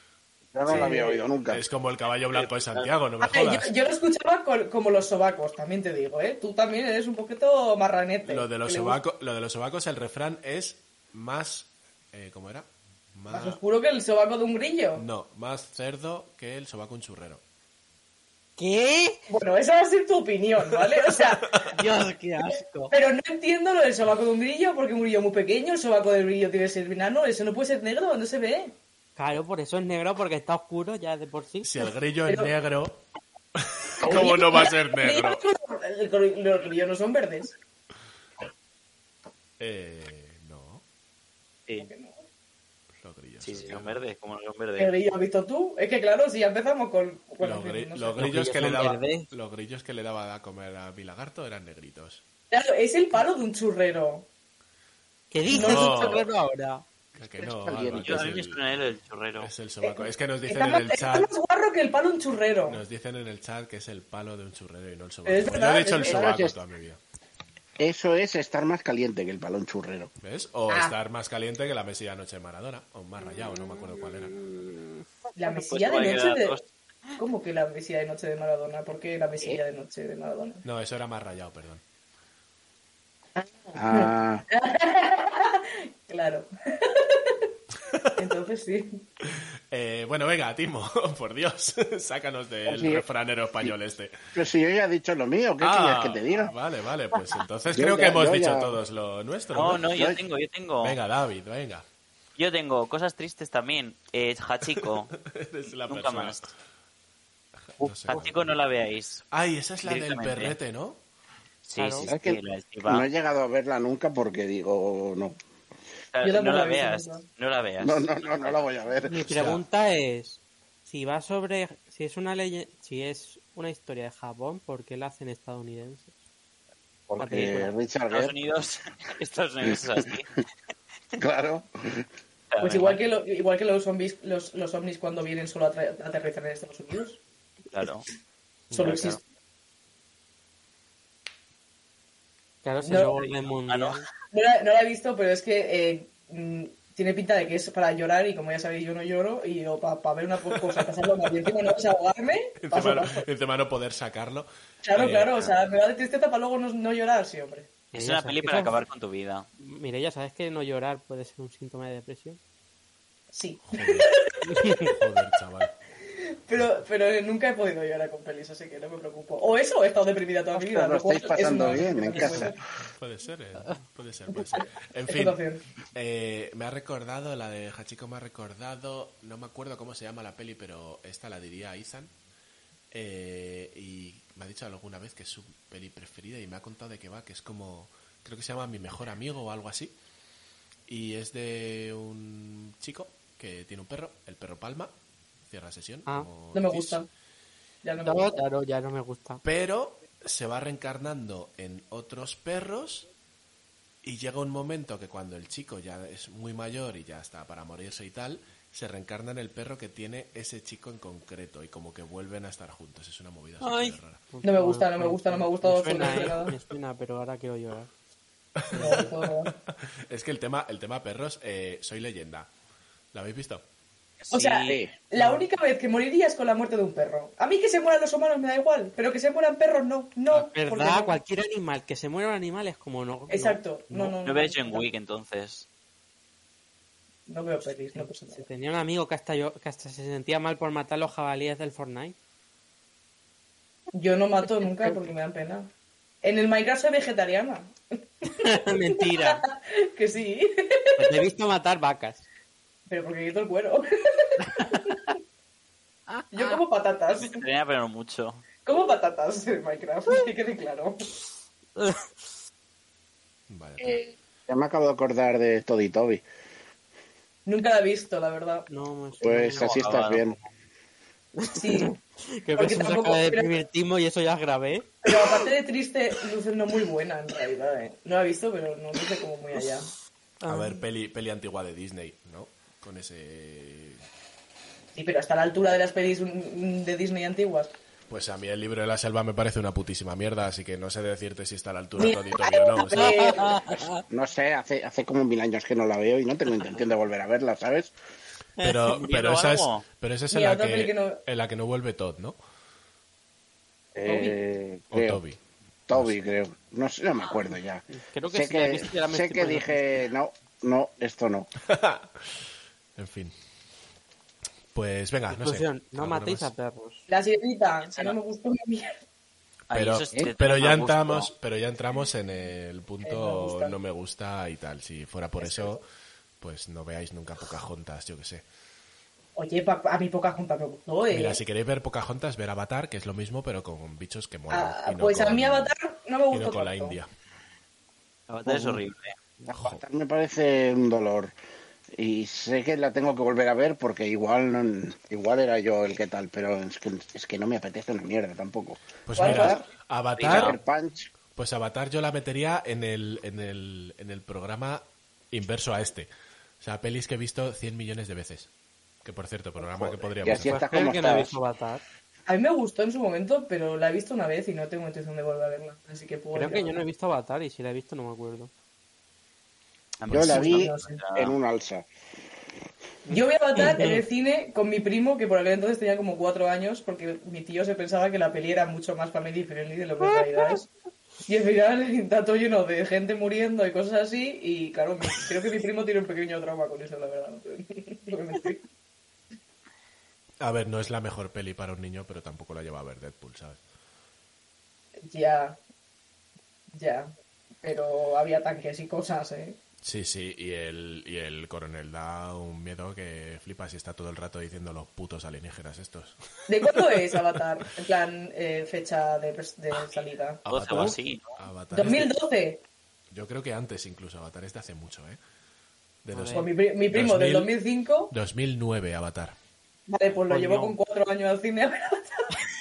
Yo no lo había oído nunca. Es como el caballo blanco de Santiago, no me Ah, jodas. yo, yo lo escuchaba col- como los sobacos, también te digo, ¿eh? Tú también eres un poquito marranete. Lo de los Que le sobacos, lo de los sobacos, el refrán es más, eh, ¿cómo era? gusta Más Más, oscuro que el sobaco de un grillo. no, más cerdo que el sobaco un churrero. ¿Qué? Bueno, esa va a ser tu opinión, ¿vale? O sea, Dios, qué asco. pero no entiendo lo del sobaco de un grillo, porque un grillo es muy pequeño, el sobaco del grillo tiene que ser enano, eso no puede ser negro, no se ve. Claro, por eso es negro porque está oscuro ya de por sí. Si el grillo es Pero- negro, ¿cómo no va a ser negro? El grillo- Los grillos no son verdes. Eh, no, Sí, los grillos. sí, sí, son son negros. verdes, como no son ¿Qué verdes. grillo has visto tú? Es que claro, si ya empezamos con... bueno, Los, en fin, gri- no sé. los grillos grillos que le son daba, verdes. los grillos que le daba a comer a mi lagarto eran negritos. Claro, es el palo de un churrero. ¿Qué dices No. un chorrero ahora? Que- que no, Está bien. Álvaro, Yo, es a mí me suena el, el del chorrero. es el sobaco. Es que nos dicen Está en más, el está chat, más guarro que el palo de un churrero. nos dicen en el chat que es el palo de un churrero y no el sobaco. Es Yo verdad, he dicho es el verdad. sobaco toda mi vida. Eso es estar más caliente que el balón churrero. ¿Ves? O Ah. estar más caliente que la mesilla noche de Maradona. O más rayado, no me acuerdo cuál era. La Pues mesilla de igual que noche las de... dos. ¿Cómo que la mesilla de noche de Maradona? ¿Por qué la mesilla ¿Eh? de noche de Maradona? No, eso era más rayado, perdón. Ah, Claro. Entonces sí. Eh, bueno, venga, Timo, por Dios, sácanos del Sí. refranero español este. Ah, pero si yo ya he dicho lo mío, ¿qué querías que te diga? Vale, vale, pues entonces Yo creo ya- que hemos yo dicho ya- todos lo nuestro. No, no, yo Yo- tengo, yo tengo. Venga, David, venga. Yo tengo cosas tristes también. Eh, Hachiko. Eres la Nunca persona. más. No sé cuál. Hachiko no la veáis. Ay, esa es la del Directamente. perrete, ¿no? Sí, Claro. sí, Es sí, que la lleva. no he llegado a verla nunca porque digo, no, Claro, Yo tampoco no la la he visto veas, nunca. no la veas. no, no, no, no la voy a ver. Mi Hostia. pregunta es si va sobre si es una ley si es una historia de Japón, ¿por qué la hacen estadounidenses? Porque Richard Estados Gere, Unidos, Estados Unidos es así. claro, Pues igual que, lo- igual que los, zombies, los, los ovnis cuando vienen solo atra- aterrizan en Estados Unidos. Claro. Claro. Solo existe. Claro, si No. luego la mundial. Ah, No la, no la he visto, pero es que eh, mm, tiene pinta de que es para llorar y como ya sabéis yo no lloro y para ver una cosa, pasarlo mal y encima no desahogarme, paso, Encima, no- paso. encima no poder sacarlo. Claro, Eh, claro, o sea, me da de tristeza para luego no, no llorar, sí, hombre. Es Ya una sabes peli que para son- acabar con tu vida. Mireia, ¿sabes que no llorar puede ser un síntoma de depresión? Sí. Joder, joder, chaval. Pero, pero nunca he podido llorar con pelis, así que no me preocupo. O eso, o he estado deprimida toda mi vida. Ostras, lo lo cual estáis pasando es una- bien en casa. Puede ser, eh, puede ser, puede ser. En fin, Explotación. eh, me ha recordado, la de Hachiko me ha recordado, no me acuerdo cómo se llama la peli, pero esta la diría Isan. Eh, y me ha dicho alguna vez que es su peli preferida y me ha contado de que va, que es como, creo que se llama Mi Mejor Amigo o algo así. Y es de un chico que tiene un perro, el perro Palma, cierra sesión. Ah, como No me decís. gusta. Ya no me No, gusta. ya no, ya no me gusta. Pero se va reencarnando en otros perros y llega un momento que cuando el chico ya es muy mayor y ya está para morirse y tal, se reencarna en el perro que tiene ese chico en concreto y como que vuelven a estar juntos. Es una movida Ay. súper rara. No me gusta, no me gusta, no me ha gustado suena, absolutamente eh, nada. me suena, pero ahora quiero llorar. No, no, no. Es que el tema, el tema perros, eh, soy leyenda. ¿La habéis visto? O sea, eh, Sí. la única vez que moriría es con la muerte de un perro. A mí que se mueran los humanos me da igual, pero que se mueran perros no, no. porque Ah, ¿Verdad? no. Cualquier animal que se muera un animal es como no. no, Exacto, no, no. No veo John Wick entonces. No veo pelis, no pasa Se nada. tenía un amigo que hasta, yo, que hasta se sentía mal por matar los jabalíes del Fortnite. Yo no mato nunca porque me dan pena. En el Minecraft soy vegetariana, Mentira. que sí, Pues te he visto matar vacas. pero porque quito el cuero. Yo como patatas, Me entrena, pero no mucho. como patatas en Minecraft, que quede claro. Vale. Ya me acabo de acordar de Toddy Toby. Nunca la he visto, la verdad. No, me suena. Pues así estás bien. Sí, Creo que porque se nos tampoco acaba de creo- deprimir Timo y eso ya es grave. ¿eh? pero aparte de triste, luces no muy buena en realidad, ¿eh? No la he visto, pero no luce como muy allá. A ver, peli, peli antigua de Disney, ¿no? Con ese... Sí, pero hasta la altura de las pelis mm, de Disney antiguas. Pues a mí el libro de la selva me parece una putísima mierda, así que no sé decirte si está a la altura Mira, de auditorio o no. o sea. Eh, No sé, hace, hace como mil años que no la veo y no tengo intención de volver a verla, ¿sabes? Pero, ¿Miedo pero, o esa es, algo? pero esa es en Mira, la, otra peli que, que no- en la que no vuelve Todd, ¿no? Eh, O creo. Toby. Toby, creo. No sé, no me acuerdo ya. Creo que sé sí, pues, la he visto y ahora me sé estoy que poniendo- dije, no, no, esto no. En fin. Pues venga, no sé. Conclusión, no ¿Alguna matéis más? a perros. la sirenita, que no me gustó una mierda. Ay, Pero, eh, eso es de pero tan ya mal gusto. entramos, pero ya entramos en el Eh, me punto gusta. no me gusta y tal. Si fuera por eso, pues no veáis nunca Pocahontas, yo que sé. Oye, pa- a mí poca junta me gustó, eh. Mira, si queréis ver Pocahontas, ver Avatar, que es lo mismo, pero con bichos que mueren. Ah, y no pues a con- mí Avatar no me y gustó no con la tanto. India. Avatar es horrible. Avatar me parece un dolor. Y sé que la tengo que volver a ver porque igual no- igual era yo el que tal, pero es que, es que no me apetece una mierda tampoco. Pues ¿Cuál mira, Avatar? Avatar, Sucker Punch, Pues Avatar yo la metería en el, en el, en el programa inverso a este. O sea, pelis que he visto 100 millones de veces. Que por cierto, programa que y podríamos así hacer. está Pues creo como que no he estás. visto Avatar. A mí me gustó en su momento, pero la he visto una vez y no tengo intención de volver a verla. Así que puedo. Creo que olvidarla. yo no he visto Avatar y si la he visto no me acuerdo. Ah, pues Yo la vi no sé. en un alza. Yo vi Avatar en el cine con mi primo, que por aquel entonces tenía como cuatro años, porque mi tío se pensaba que la peli era mucho más family friendly de lo que en realidad es. Y al final está todo lleno de gente muriendo y cosas así, y claro, mi- creo que mi primo tiene un pequeño trauma con eso, la verdad. no te- no voy a mentir. A ver, no es la mejor peli para un niño, pero tampoco la lleva a ver Deadpool, ¿sabes? ya. Ya. Pero había tanques y cosas, ¿eh? Sí, sí, y el, y el coronel da un miedo que flipas y está todo el rato diciendo los putos alienígenas estos. ¿De cuándo es Avatar? En plan, eh, fecha de, pres- de salida. Ah, 12 o así. Avatar es de- 2012. yo creo que antes incluso, Avatar es de hace mucho, ¿eh? De dos- Pues mi, pri- mi primo del 2000. 2005. 2009 Avatar. Vale, pues lo Pues llevó no. con cuatro años al cine.